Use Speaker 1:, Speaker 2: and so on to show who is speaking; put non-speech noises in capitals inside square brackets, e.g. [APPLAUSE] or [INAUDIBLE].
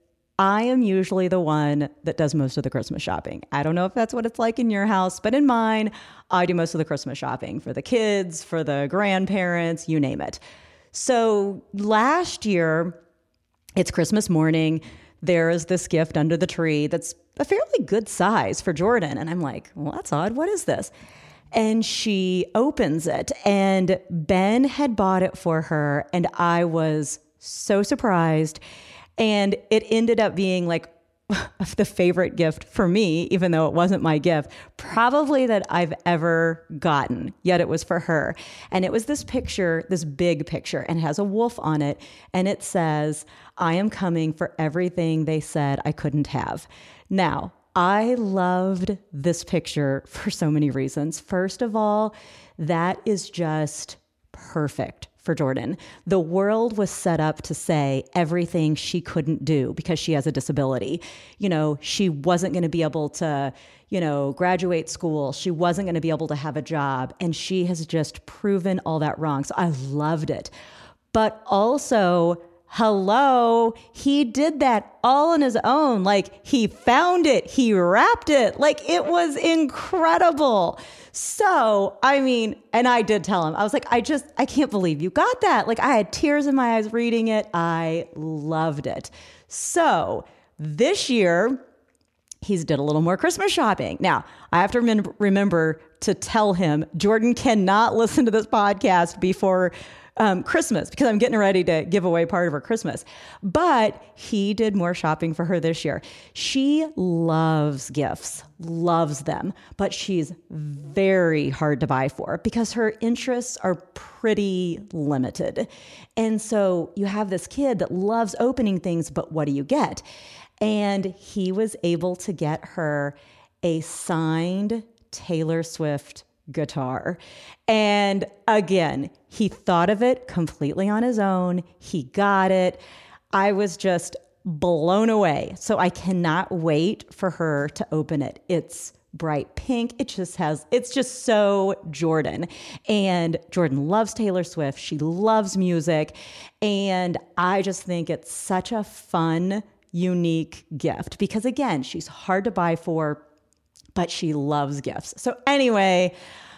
Speaker 1: I am usually the one that does most of the Christmas shopping. I don't know if that's what it's like in your house, but in mine, I do most of the Christmas shopping for the kids, for the grandparents, you name it. So last year, it's Christmas morning. There is this gift under the tree that's a fairly good size for Jordan. And I'm like, well, that's odd. What is this? And she opens it, and Ben had bought it for her. And I was so surprised. And it ended up being like [LAUGHS] the favorite gift for me, even though it wasn't my gift, probably that I've ever gotten. Yet it was for her. And it was this picture, this big picture, and it has a wolf on it. And it says, I am coming for everything they said I couldn't have. Now, I loved this picture for so many reasons. First of all, that is just perfect for Jordan. The world was set up to say everything she couldn't do because she has a disability. You know, she wasn't going to be able to, you know, graduate school. She wasn't going to be able to have a job. And she has just proven all that wrong. So I loved it. But also, hello, he did that all on his own. Like he found it, he wrapped it. Like it was incredible. So, I mean, and I did tell him, I was like, I just, I can't believe you got that. Like I had tears in my eyes reading it. I loved it. So this year, he's did a little more Christmas shopping. Now, I have to rem- remember to tell him Jordan cannot listen to this podcast before um, Christmas because I'm getting ready to give away part of her Christmas. But he did more shopping for her this year. She loves gifts, loves them, but she's very hard to buy for because her interests are pretty limited. And so you have this kid that loves opening things, but what do you get? And he was able to get her a signed Taylor Swift guitar. And again, he thought of it completely on his own. He got it. I was just blown away. So I cannot wait for her to open it. It's bright pink. It just has, it's just so Jordan. And Jordan loves Taylor Swift. She loves music. And I just think it's such a fun, unique gift because, again, she's hard to buy for but she loves gifts. So, anyway,